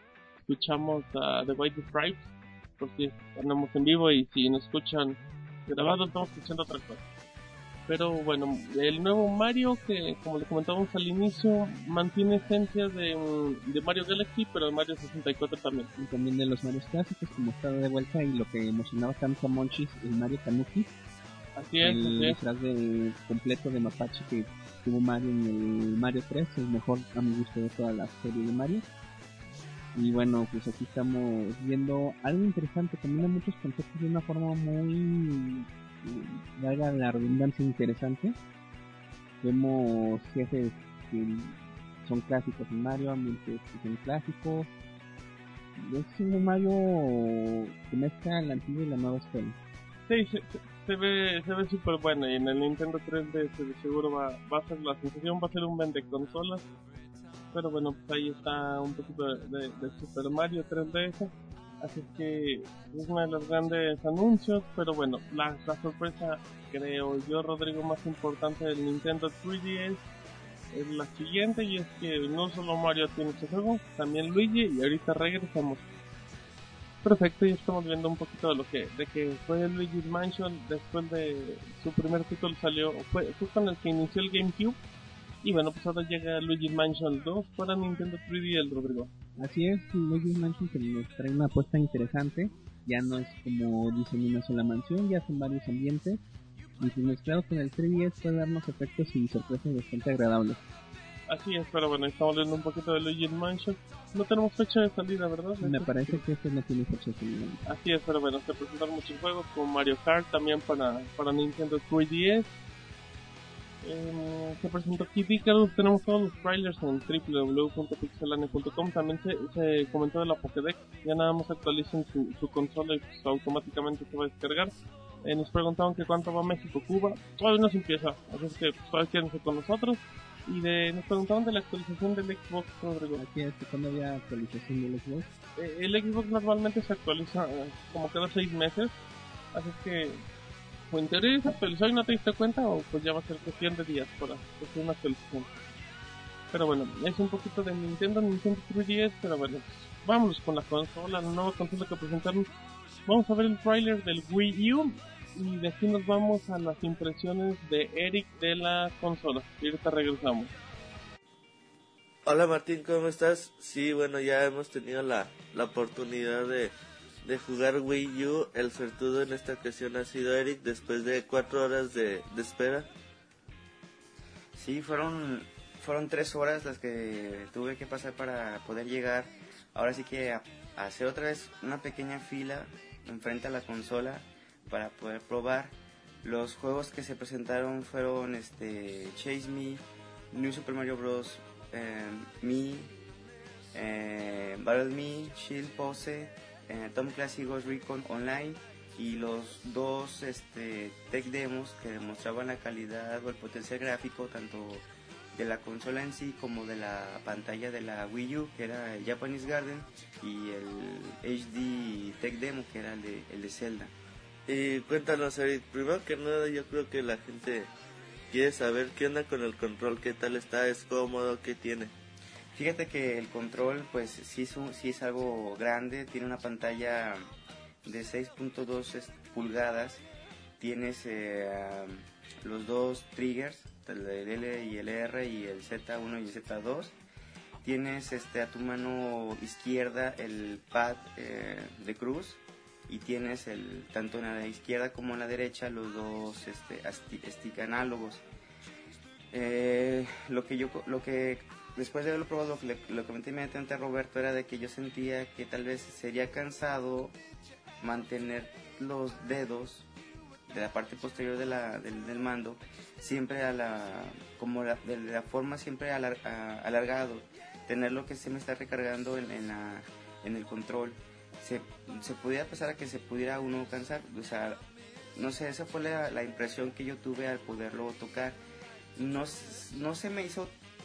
escuchamos a The White Stripes, porque andamos en vivo y si nos escuchan grabado estamos escuchando otra cosa. Pero bueno, el nuevo Mario que como le comentábamos al inicio mantiene esencia de, de Mario Galaxy pero de Mario 64 también. Y también de los Mario clásicos como está de vuelta y lo que emocionaba tanto a Monchis, el Mario Tanuki. Así es, el así es. de completo de mapache que tuvo Mario en el Mario 3, el mejor a mi gusto de toda la serie de Mario. Y bueno, pues aquí estamos viendo algo interesante, combina muchos conceptos de una forma muy, valga la redundancia, interesante. Vemos jefes que son clásicos en Mario, ambientes que son clásicos. Es un Mario que mezcla la antigua y la nueva escuela. Sí, se ve se ve súper bueno y en el Nintendo 3DS de seguro va, va a ser la sensación, va a ser un vende consolas. Pero bueno, pues ahí está un poquito de Super Mario 3DS. Así que es uno de los grandes anuncios, pero bueno, la, la sorpresa creo yo, Rodrigo, más importante del Nintendo 3DS es la siguiente y es que no solo Mario tiene este juego, también Luigi y ahorita regresamos. Perfecto, y estamos viendo un poquito de lo que de que fue Luigi's Mansion después de su primer título salió fue, fue con el que inició el GameCube y bueno pues ahora llega Luigi's Mansion 2 para Nintendo 3D el Rodrigo. Así es, Luigi's Mansion que nos trae una apuesta interesante. Ya no es como dicen una sola mansión, ya son varios ambientes. Y si mezclado con el 3DS puede darnos efectos y sorpresas bastante agradables. Así es, pero bueno, estamos viendo un poquito de Luigi's Mansion. No tenemos fecha de salida, ¿verdad? Me parece que este no tiene fecha de salida. Así es, pero bueno, se presentaron muchos juegos como Mario Kart también para, para Nintendo 3DS. Eh, se presentó Kid Icarus, tenemos todos los trailers en www.pixelane.com. También se, se comentó de la Pokédex, ya nada más actualicen su, su consola y pues, automáticamente se va a descargar. Eh, nos preguntaban que cuánto va México, Cuba, todavía no se empieza, así que pues, quédense con nosotros. Y de, nos preguntaban de la actualización del Xbox, Rodrigo. Aquí es cuando había actualización del Xbox. Eh, el Xbox normalmente se actualiza eh, como cada seis meses, así que pues en teoría se actualizó y no te diste cuenta o pues ya va a ser cuestión de días para hacer una actualización. Pero bueno, es un poquito de Nintendo, Nintendo 3DS, pero bueno, vámonos con la consola, la nueva consola que presentaron. Vamos a ver el trailer del Wii U y de aquí nos vamos a las impresiones de Eric de la consola. Y ahorita regresamos. Hola Martín, ¿cómo estás? Sí, bueno, ya hemos tenido la, la oportunidad de, de jugar Wii U. El sortudo en esta ocasión ha sido Eric después de cuatro horas de, de espera. Sí, fueron, fueron tres horas las que tuve que pasar para poder llegar. Ahora sí que a, a hacer otra vez una pequeña fila enfrente a la consola para poder probar. Los juegos que se presentaron fueron este Chase Me, New Super Mario Bros. eh, Me, eh, Battle Me, Shield Pose, eh, Tom Clancy Ghost Recon Online y los dos este, tech demos que demostraban la calidad o el potencial gráfico tanto de la consola en sí como de la pantalla de la Wii U que era el Japanese Garden y el HD tech demo que era de, el de Zelda. Y cuéntanos Eric, primero que nada yo creo que la gente quiere saber qué onda con el control, qué tal está, es cómodo, qué tiene. Fíjate que el control pues sí es, un- es algo grande, tiene una pantalla de 6.2 es- pulgadas, tienes eh, los dos triggers, el L y el R y el Z1 y el Z2. Tienes este a tu mano izquierda el pad eh, de cruz y tienes el tanto en la izquierda como en la derecha los dos este, stick análogos. Eh, lo que yo lo que después de haberlo probado lo que le, lo comenté inmediatamente a Roberto era de que yo sentía que tal vez sería cansado mantener los dedos de la parte posterior del, del mando siempre a la como la, de la forma siempre alar- a- alargado tener lo que se me está recargando en, en, la, en el control, se, se pudiera pasar a que se pudiera uno cansar. O sea, no sé, esa fue la, la impresión que yo tuve al poderlo tocar. No, no se me hizo